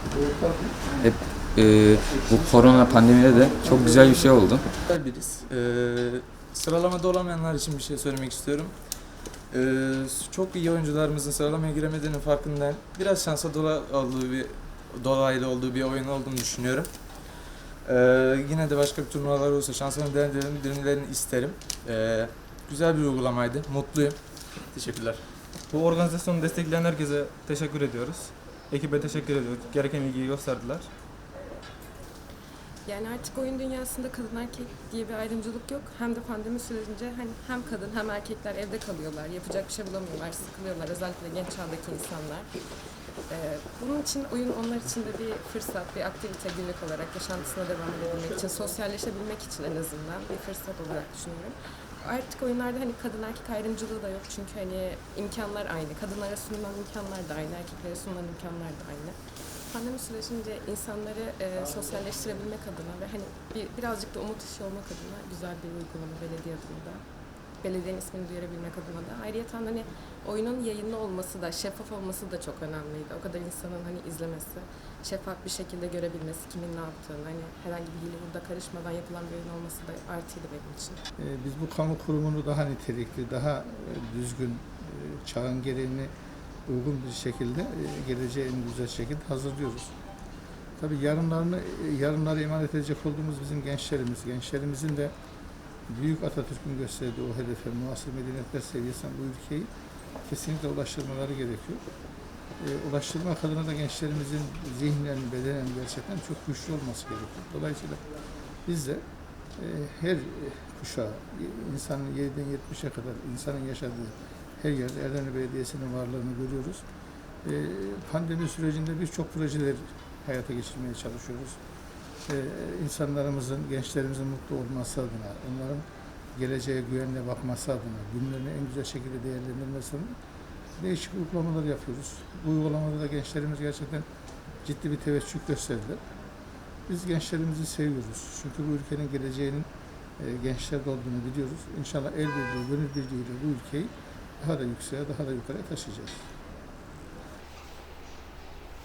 Hep e, bu korona pandemide de çok güzel bir şey oldu. Güzel biriz. Ee, sıralamada olamayanlar için bir şey söylemek istiyorum. Ee, çok iyi oyuncularımızın sıralamaya giremediğinin farkındayım. Biraz şansa dola olduğu bir dolaylı olduğu bir oyun olduğunu düşünüyorum. Ee, yine de başka bir turnuvalar olursa şansımı değerlendirmelerini isterim. Ee, güzel bir uygulamaydı. Mutluyum. Teşekkürler. Bu organizasyonu destekleyen herkese teşekkür ediyoruz. Ekibe teşekkür ediyoruz. Gereken ilgiyi gösterdiler. Yani artık oyun dünyasında kadın erkek diye bir ayrımcılık yok. Hem de pandemi sürecince hani hem kadın hem erkekler evde kalıyorlar. Yapacak bir şey bulamıyorlar, sıkılıyorlar. Özellikle genç çağdaki insanlar. Ee, bunun için oyun onlar için de bir fırsat, bir aktivite günlük olarak yaşantısına devam edebilmek için, sosyalleşebilmek için en azından bir fırsat olarak düşünüyorum. Artık oyunlarda hani kadın erkek ayrımcılığı da yok çünkü hani imkanlar aynı. Kadınlara sunulan imkanlar da aynı, erkeklere sunulan imkanlar da aynı pandemi sürecince insanları e, sosyalleştirebilmek adına ve hani bir, birazcık da umut ışığı olmak adına güzel bir uygulama belediye adına da. Belediyenin ismini duyurabilmek adına da. Ayrıca hani oyunun yayınlı olması da, şeffaf olması da çok önemliydi. O kadar insanın hani izlemesi, şeffaf bir şekilde görebilmesi, kimin ne yaptığını, hani herhangi bir hile burada karışmadan yapılan bir oyun olması da artıydı benim için. Ee, Biz bu kamu kurumunu daha nitelikli, daha e, düzgün, e, çağın gereğini uygun bir şekilde, e, geleceğe en güzel şekilde hazırlıyoruz. Tabii yarınlarını, yarınları emanet edecek olduğumuz bizim gençlerimiz, gençlerimizin de büyük Atatürk'ün gösterdiği o hedefe, muasır medeniyetler seviyesine bu ülkeyi kesinlikle ulaştırmaları gerekiyor. E, ulaştırmak adına da gençlerimizin zihnen, bedenen gerçekten çok güçlü olması gerekiyor. Dolayısıyla biz de e, her kuşağı, insanın 7'den 70'e kadar insanın yaşadığı her yerde Edirne Belediyesi'nin varlığını görüyoruz. E, pandemi sürecinde birçok projeler hayata geçirmeye çalışıyoruz. E, insanlarımızın, gençlerimizin mutlu olması adına, onların geleceğe güvenle bakması adına, günlerini en güzel şekilde değerlendirmesi adına değişik uygulamalar yapıyoruz. Bu uygulamada da gençlerimiz gerçekten ciddi bir teveccüh gösterdiler. Biz gençlerimizi seviyoruz. Çünkü bu ülkenin geleceğinin e, gençlerde olduğunu biliyoruz. İnşallah el birliği, gönül birliğiyle bu ülkeyi daha da yükseğe, daha da yukarıya taşıyacağız.